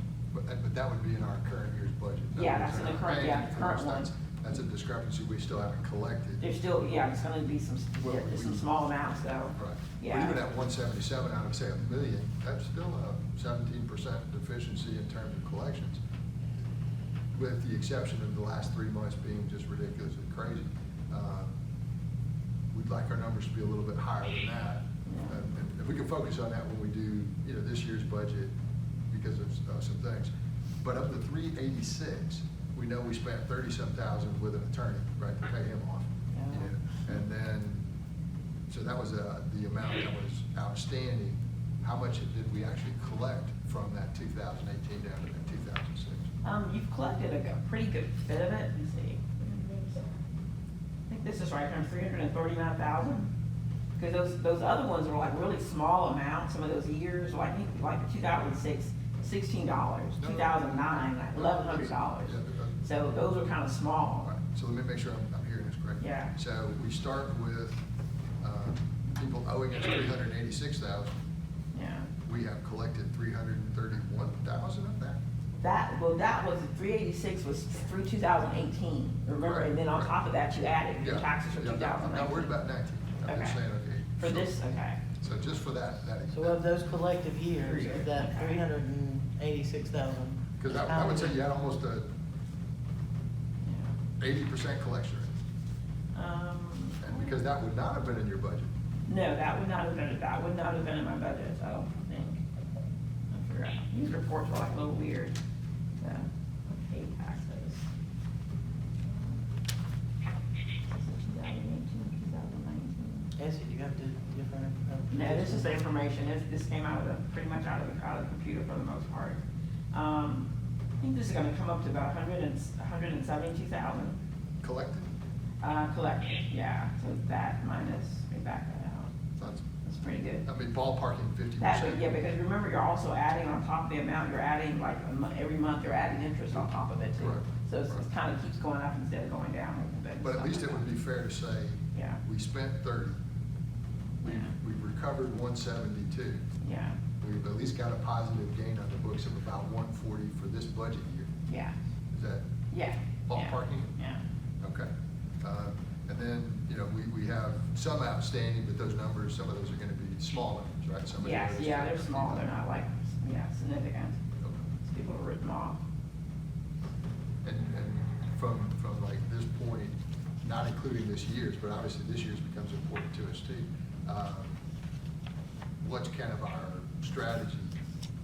But, that- but that would be in our current year's budget. In other Yeah, words, that's in they're the not current- paying yeah, for current us. That's- That's a discrepancy we still haven't collected. There's still, yeah, it's gonna be some, Well, yeah, there's some small amounts, though. Right. But even Yeah, at one seventy-seven out of, say, a million, that's still a seventeen percent deficiency in terms of collections. With the exception of the last three months being just ridiculous and crazy. Uh, We'd like our numbers to be a little bit higher than that. Yeah. And- and If we can focus on that when we do, you know, this year's budget because of uh, some things. But of the three eighty-six, we know we spent thirty-some thousand with an attorney, right, to pay him off. Yeah. You know, and then, so that was uh, the amount that was outstanding. How much did we actually collect from that 2018 down to that 2006? um, you've collected a go- pretty good bit of it, let me see. I think this is right around three hundred and thirty-nine thousand. Because those, those other ones are like really small amounts, some of those years, like, I think, like two thousand six, sixteen dollars, No, no. two thousand nine, like eleven hundred dollars. Yeah, but, uh, So those are kind of All small. right, so let me make sure I'm, I'm hearing this correctly. Yeah. So we start with, um, people owing us 386,000. Yeah. We have collected 331,000 of that? That, well, that was, three eighty-six was through two thousand eighteen, remember, and then on top of that, you added your Yeah, taxes from yeah, two no, thousand I'm not worried about nineteen. 19. I'm just Okay. saying, okay. For so- this, okay, So just for that, that. So of those collective years, of that Okay. three hundred and eighty-six thousand. Because I, I would say you had almost a yeah. eighty percent collection rate, Um, and because that would not have been in your budget. No, that would not have been, that would not have been in my budget, I don't think. I forgot, these reports are like a little weird, so, I hate taxes. 2018, 2019. Essie, do you have to different? uh, No, this is the information, this, this came out of the, pretty much out of the, out of the computer for the most part. Um, I think this is gonna come up to about hundred and, hundred and seventy-two thousand, Collected, uh, collected, yeah, so that minus, we back that out, that's, that's pretty good. I mean, ballparking fifty That, but percent. yeah, because remember, you're also adding on top of the amount, you're adding like, a mo- every month, you're adding interest on top of it too. Correct, So it's, it correct. kind of keeps going up instead of going down. a little bit and But at stuff least like it would be fair to say, that. Yeah, we spent thirty, we, Yeah. we recovered one seventy-two. yeah, We've at least got a positive gain on the books of about one forty for this budget year. yeah, Is that yeah. yeah, ballparking? Yeah, Okay. Uh, And then, you know, we, we have some outstanding, but those numbers, some of those are gonna be smaller, right? Some of the yes, others- yeah, they're small, they're not like, yeah, significant, Okay. These people are written off. And, and from, from like this point, not including this year's, but obviously this year's becomes important to us too. um, What's kind of our strategy